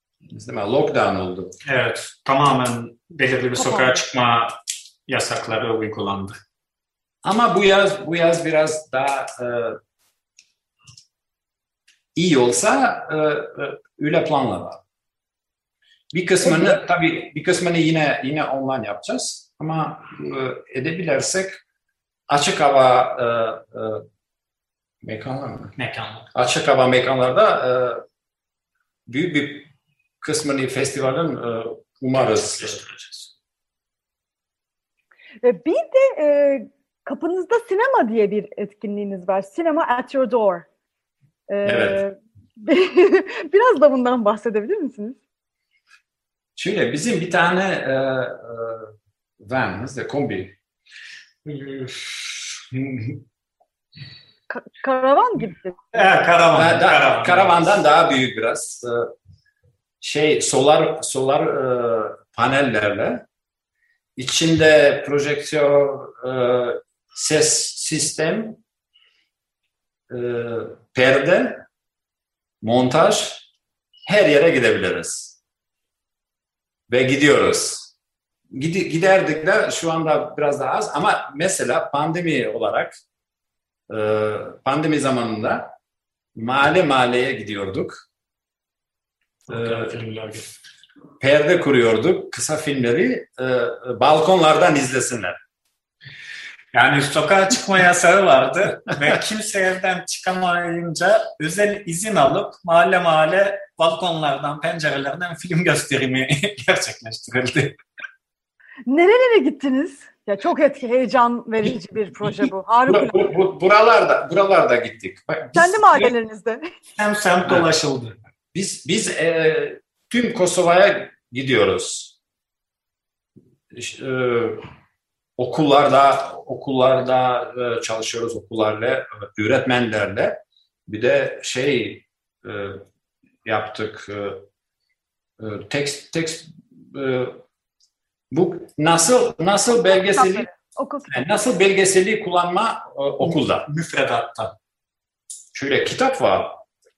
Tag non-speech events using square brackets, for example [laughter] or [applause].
e, lockdown oldu. Evet, tamamen belirli bir sokağa çıkma yasakları uygulandı. Ama bu yaz bu yaz biraz daha e, iyi olsa e, e, öyle planlar var. Bir kısmını tabii bir kısmını yine yine online yapacağız ama e, edebilirsek açık hava e, e, mekanlar mı? Mekanlar. açık hava mekanlarda e, büyük bir kısmını festivalin e, umarız. Gerçekleştireceğiz. Ve bir de e, kapınızda sinema diye bir etkinliğiniz var. Cinema at your door. E, Evet. [laughs] Biraz da bundan bahsedebilir misiniz? Şöyle bizim bir tane e, e, van, nasıl kombi, Ka- karavan gibi. Evet, karavan. Da- da- karavan. karavandan daha büyük biraz. E, şey solar solar e, panellerle içinde projeksiyon, e, ses sistem, e, perde, montaj her yere gidebiliriz. Ve gidiyoruz. Gidi- Giderdik de şu anda biraz daha az ama mesela pandemi olarak e, pandemi zamanında mahalle mahalleye gidiyorduk. Gibi. Perde kuruyorduk. Kısa filmleri e, balkonlardan izlesinler. Yani sokağa çıkma yasağı vardı ve [laughs] kimse evden çıkamayınca özel izin alıp mahalle mahalle balkonlardan, pencerelerden film gösterimi [laughs] gerçekleştirildi. Nerelere gittiniz? Ya çok etki, heyecan verici bir proje bu. Harikulade. bu, bu- buralarda buralarda gittik. Bak, biz- Kendi mahallelerinizde. Hem semt dolaşıldı. Biz biz e, tüm Kosova'ya gidiyoruz. E, okullarda okullarda e, çalışıyoruz okullarla, öğretmenlerle. Bir de şey e, yaptık. E, e, tekst tekst e, bu nasıl nasıl belgeseli Okul. yani nasıl belgeseli kullanma e, okulda. Müfredatta. Şöyle kitap var.